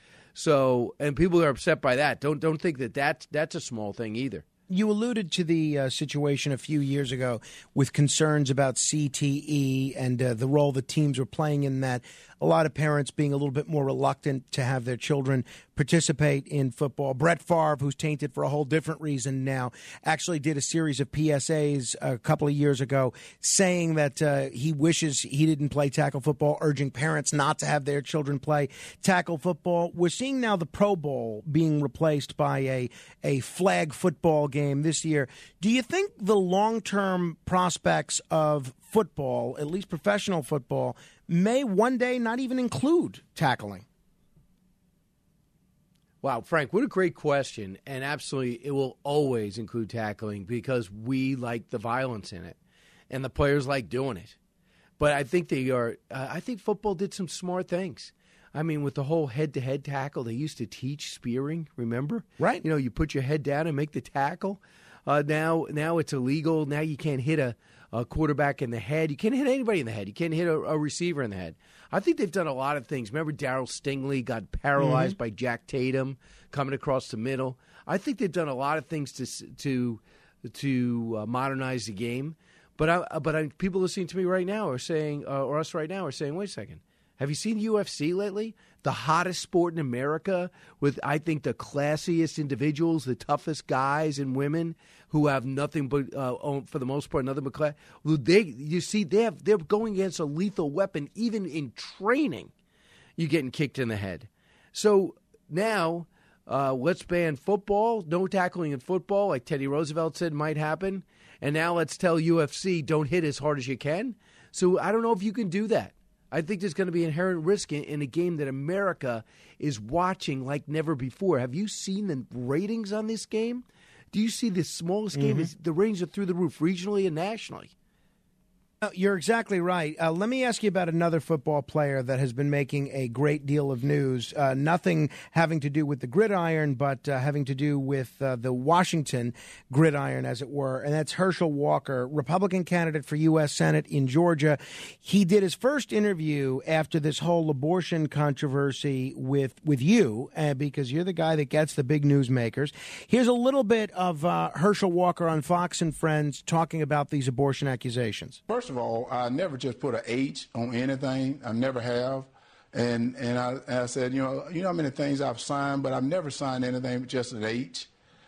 So, and people are upset by that. Don't don't think that that's, that's a small thing either. You alluded to the uh, situation a few years ago with concerns about CTE and uh, the role the teams were playing in that a lot of parents being a little bit more reluctant to have their children participate in football. Brett Favre, who's tainted for a whole different reason now, actually did a series of PSAs a couple of years ago saying that uh, he wishes he didn't play tackle football, urging parents not to have their children play tackle football. We're seeing now the Pro Bowl being replaced by a, a flag football game this year. Do you think the long term prospects of football, at least professional football, may one day not even include tackling? Wow, Frank, what a great question. And absolutely, it will always include tackling because we like the violence in it and the players like doing it. But I think they are, uh, I think football did some smart things. I mean, with the whole head to head tackle, they used to teach spearing, remember? Right. You know, you put your head down and make the tackle. Uh, now, now it's illegal. Now you can't hit a, a quarterback in the head. You can't hit anybody in the head. You can't hit a, a receiver in the head. I think they've done a lot of things. Remember, Darryl Stingley got paralyzed mm-hmm. by Jack Tatum coming across the middle. I think they've done a lot of things to to to uh, modernize the game. But I, but I, people listening to me right now are saying, uh, or us right now are saying, wait a second. Have you seen UFC lately? The hottest sport in America, with I think the classiest individuals, the toughest guys and women who have nothing but, uh, for the most part, nothing but class. They, you see, they have they're going against a lethal weapon, even in training. You're getting kicked in the head. So now, uh, let's ban football. No tackling in football, like Teddy Roosevelt said might happen. And now let's tell UFC don't hit as hard as you can. So I don't know if you can do that. I think there's going to be inherent risk in, in, a game that America is watching like never before. Have you seen the ratings on this game? Do you see the smallest game? Mm-hmm. Is, the ratings are through the roof, regionally and nationally. Uh, you're exactly right. Uh, let me ask you about another football player that has been making a great deal of news. Uh, nothing having to do with the gridiron, but uh, having to do with uh, the Washington gridiron, as it were. And that's Herschel Walker, Republican candidate for U.S. Senate in Georgia. He did his first interview after this whole abortion controversy with with you, uh, because you're the guy that gets the big newsmakers. Here's a little bit of Herschel Walker on Fox and Friends talking about these abortion accusations. First of all, I never just put an H on anything. I never have. And and I, and I said, you know, you know how many things I've signed, but I've never signed anything with just an H.